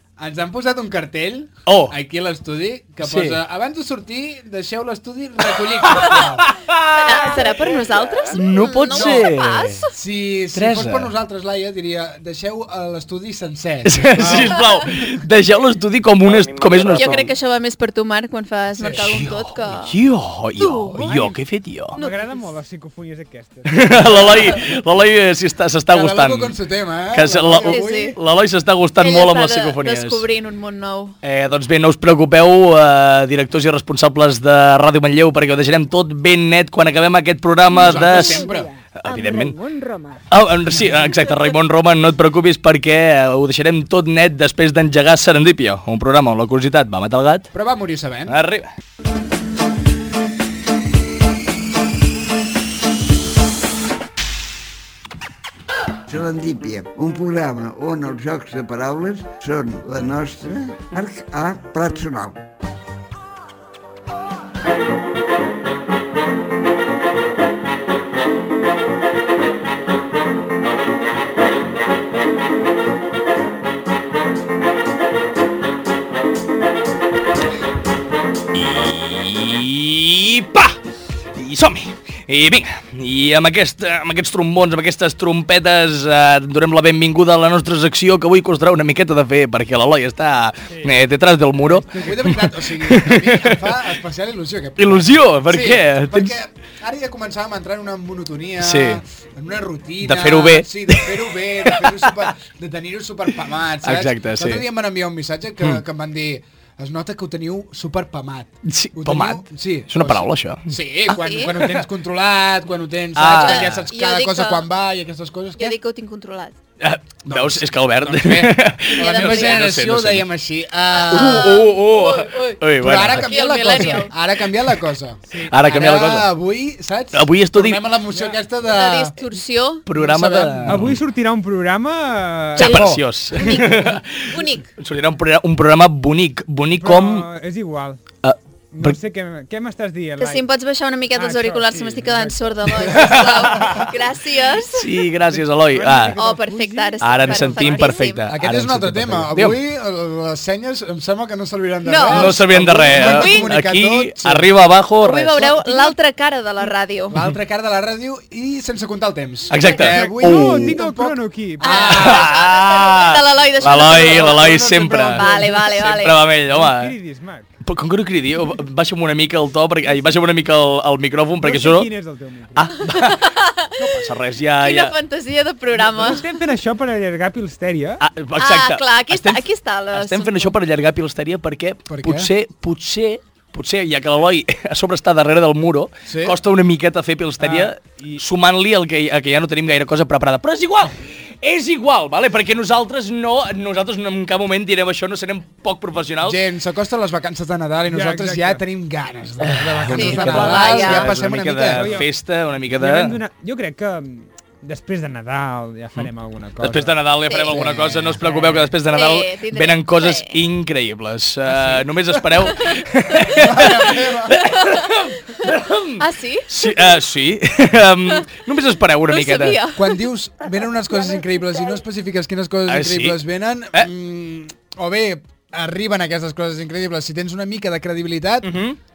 Ens han posat un cartell Oh. aquí a l'estudi que Sí. posa abans de sortir deixeu l'estudi recollir. sisplau." Ah, serà per nosaltres? No Mm, pot no ser. No pas. si si Teresa. fos per nosaltres, Laia, diria deixeu eh, l'estudi sencer. sisplau, deixeu l'estudi com, un est... com és nostre. Jo crec que això va més per tu, Marc, quan fas marcar un tot que... Jo, jo, Tu, jo, què he fet jo? M'agrada molt les psicofonies aquestes. L'Eloi l'Eloi eh, s'hi està- s'està Cada loco gustant. con su tema, eh? Que se- la- Sí, sí. L'Eloi s'està gustant Ell molt amb les està de- psicofonies. Descobrint un món nou. Eh, doncs bé, no us preocupeu, eh, directors i responsables de Ràdio Manlleu, perquè ho deixarem tot ben net quan acabem aquest programa de... Nosaltres sempre. Evidentment. Raimon Roma. sí, exacte, Raimon Roma, no et preocupis perquè eh, ho deixarem tot net després d'engegar Serendípia, un programa on la curiositat va matar el gat. Però va morir sabent. Arriba. Serendípia, un programa on els jocs de paraules són la nostra arc a Prat Sonal. I pa! I som -hi. I vinga, i amb, aquest, amb aquests trombons, amb aquestes trompetes, eh, donem la benvinguda a la nostra secció, que avui costarà una miqueta de fer, perquè l'Eloi està eh, detrás del muro. Avui de veritat, o sigui, a mi em fa especial il·lusió. Aquest... Il·lusió, per sí, què? Tens- Perquè ara ja començàvem a entrar en una monotonia, Sí. en una De rutina... fer-ho bé. Sí, de fer-ho bé, de, fer super, de tenir-ho superpamat, saps? Exacte, sí. Hmm. L'altre dia em van enviar un missatge que, que em van dir es nota que ho teniu superpamat. Sí, Ho teniu- pamat. Sí. És una o paraula, això. Sí, quan, Ah, Sí? quan ho tens controlat, quan ho tens, Ah. saps? Que ja saps Jo cada dic cosa que- quan va i aquestes coses. Jo dic que ho tinc controlat. Ah, veus, és que Albert... Doncs bé, Ja a la de meva veritat. generació No sé, no no sé. ho dèiem així. Ah. Uh, Uh, uh, uh. Ui, ui. Ui, Però bueno. ara ha Aquí canviat el la cosa. millennial. Ara ha canviat la cosa. Sí. Ara ha canviat la cosa. Avui, saps? Avui és tot i- Tornem a l'emoció aquesta de... La distorsió, Programa de... Avui sortirà un programa... Ja, Sí. preciós. bonic, bonic. Sortirà un, pro- un programa bonic, bonic però com... És igual. Ah, No per- sé què, què m'estàs dient, Que si em Lai. pots baixar una miqueta Ah, els això, auriculars, sí, sí, m'estic quedant exacte. sorda, Eloi, sisplau. Gràcies. Sí, gràcies, Eloi. Ah, Oh, perfecte, ara, Ara ens perfectíssim. sentim perfecte. Aquest Ara és un altre ens tema. sentim Avui eh, les senyes em sembla que no serviran de No. res. no sabien de res. eh? Avui hem de comunicar Aquí, tot, sí. arriba, abajo, Avui res. veureu l'altra cara de la ràdio. L'altra cara de la ràdio i sense comptar el temps. Exacte. Perquè Avui, No, Oh. tinc el tampoc... crono aquí. però- Ah! De l'Eloi, deixa L'Eloi, de- l'Eloi No, no, sempre. sempre. Vale, vale, vale. Sempre va millor, No em home. cridis, Marc. Però com que no cridi, oh, baixa'm una mica el to, perquè, ai, baixa'm una mica el, el micròfon, perquè no sé això quin no és el teu micro. passa res, ja... Quina ja... fantasia de programa. No estem fent això per allargar pilstèria. Ah, exacte. Ah, clar, aquí està- aquí està la- Estem fent això per allargar pilesteria perquè Per què? potser, potser, potser, ja que l'Eloi a sobre està darrere del muro, Sí. costa una miqueta fer pilesteria Ah, i... i- sumant-li el que, a que ja no tenim gaire cosa preparada. Però és igual, és igual, vale? perquè nosaltres no, nosaltres no en cap moment direm això, no serem poc professionals. Gent, s'acosten les vacances de Nadal i Ja, nosalbles ja, exacte. tenim ganes de, Ah, de Sí, vacances de de Nadal. plegar, Ja, ja. passem una mica... de festa, una mica Ja de... vam donar... Jo crec que mm, després de Nadal ja farem alguna cosa. Mm. Després de Nadal ja farem Sí. alguna cosa, no us preocupeu que després de Nadal Sí, tindrem- venen coses sí. increïbles. Uh, només espereu... Ah, sí? Sí, uh, sí. Um, només espereu una No ho miqueta. sabia. Quan dius venen unes coses increïbles i no especifiques quines coses Ah, sí? increïbles venen, Eh? mm, o bé arriben aquestes coses increïbles si tens una mica de credibilitat, Mhm.